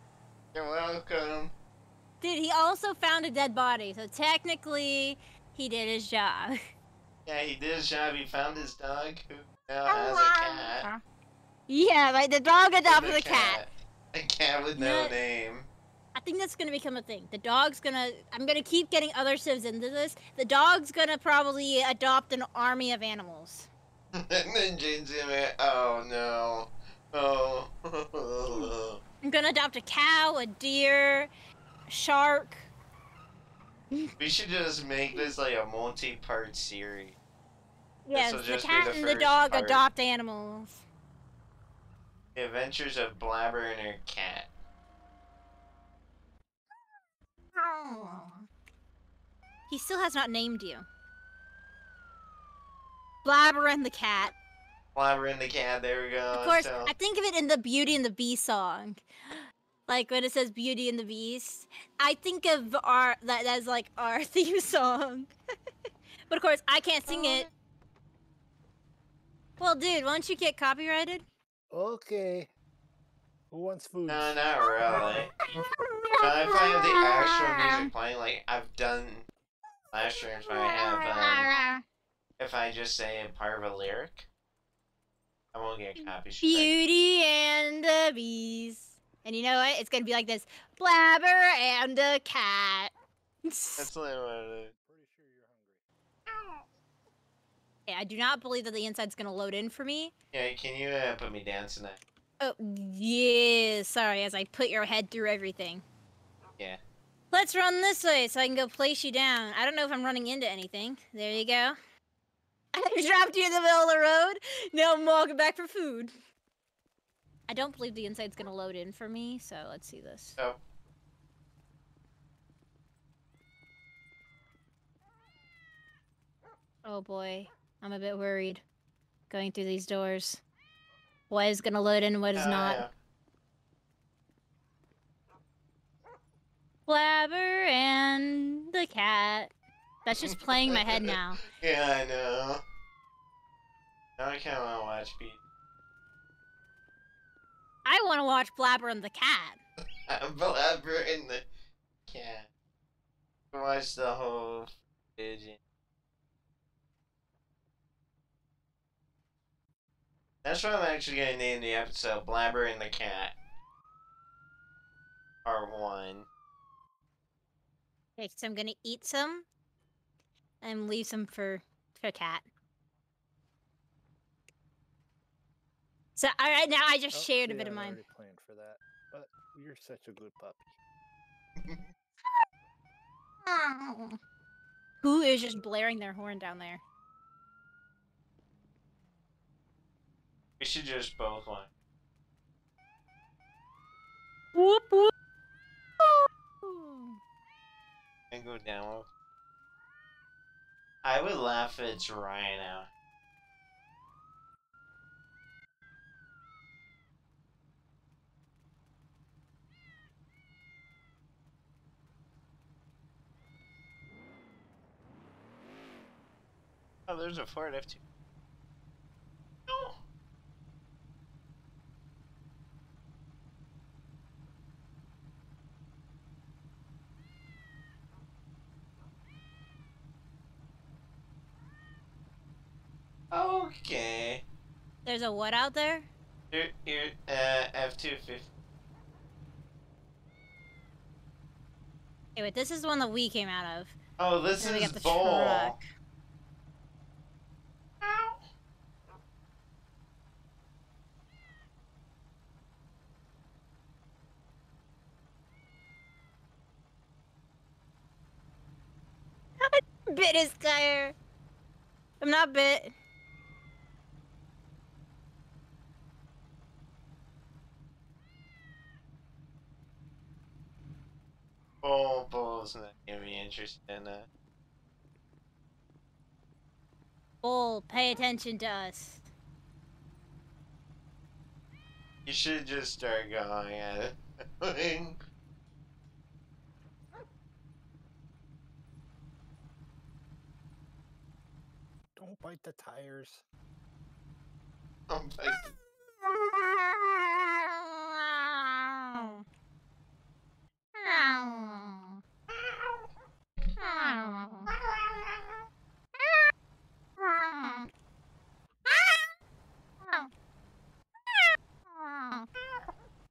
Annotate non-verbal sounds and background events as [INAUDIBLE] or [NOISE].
You're welcome. Dude, he also found a dead body, so technically he did his job. [LAUGHS] Yeah, he did his job. He found his dog who now has a cat. Yeah, like the dog adopted A a cat. A cat with no name. I think that's gonna become a thing. The dog's gonna. I'm gonna keep getting other civs into this. The dog's gonna probably adopt an army of animals. [LAUGHS] and then Jane's gonna oh no. Oh. I'm gonna adopt a cow, a deer, a shark. we should just make this like a multi-part series. Yes, the cat the and the dog part. adopt animals. The Adventures of Blabber and her cat. He still has not named you. Blabber and the cat. Blabber and the cat, there we go. Of course, so- I think of it in the Beauty and the Beast song. Like when it says Beauty and the Beast, I think of our that as like our [LAUGHS] theme song. but of course, I can't sing it. Uh. Well, dude, won't you get copyrighted? Okay. Who wants food? No, not really. But if I have the actual music playing, like I've done last streams where I have, um, if I just say a part of a lyric, I won't get a copy strike. Beauty and the Beast. And you know what? It's gonna be like this: Blabber and a cat. That's literally what it is. Pretty sure you're hungry. Yeah, I do not believe that the inside's gonna load in for me. Yeah, can you uh, put me dancing that? Oh, yeah. Sorry, as I put your head through everything. Yeah. Let's run this way so I can go place you down. I don't know if I'm running into anything. There you go. [LAUGHS] I dropped you in the middle of the road. Now I'm walking back for food. I don't believe the inside's gonna load in for me, so let's see this. Oh, Oh boy, I'm a bit worried. Going through these doors. What is gonna load in what is uh, not. yeah. Blabber and the cat. That's just playing my head now. [LAUGHS] Yeah, I know. Now I kind of want to watch Pete. I want to watch Blabber and the cat. [LAUGHS] Blabber and the cat. Watch the whole footage. That's what I'm actually gonna name the episode Blabber and the Cat. Part 1. Okay, so I'm gonna eat some and leave some for for cat. So all right, now I just Oh, shared a bit of I'd mine. already planned for that, but you're such a good puppy. [LAUGHS] Who is just blaring their horn down there? We should just both like. Whoop whoop. And go down. I would laugh if it's Ryan out. Oh, there's a Ford F2. No. Okay. There's a what out there? Here, here, uh, F250. Okay, wait, this is the one that we came out of. Oh, this Then is the Bull. truck. bit his tire. I'm not bit. Bull, Bull's not gonna be interested in that. Uh. Bull, pay attention to us. You should just start going at it. Don't bite the tires. Oh my [LAUGHS] [LAUGHS]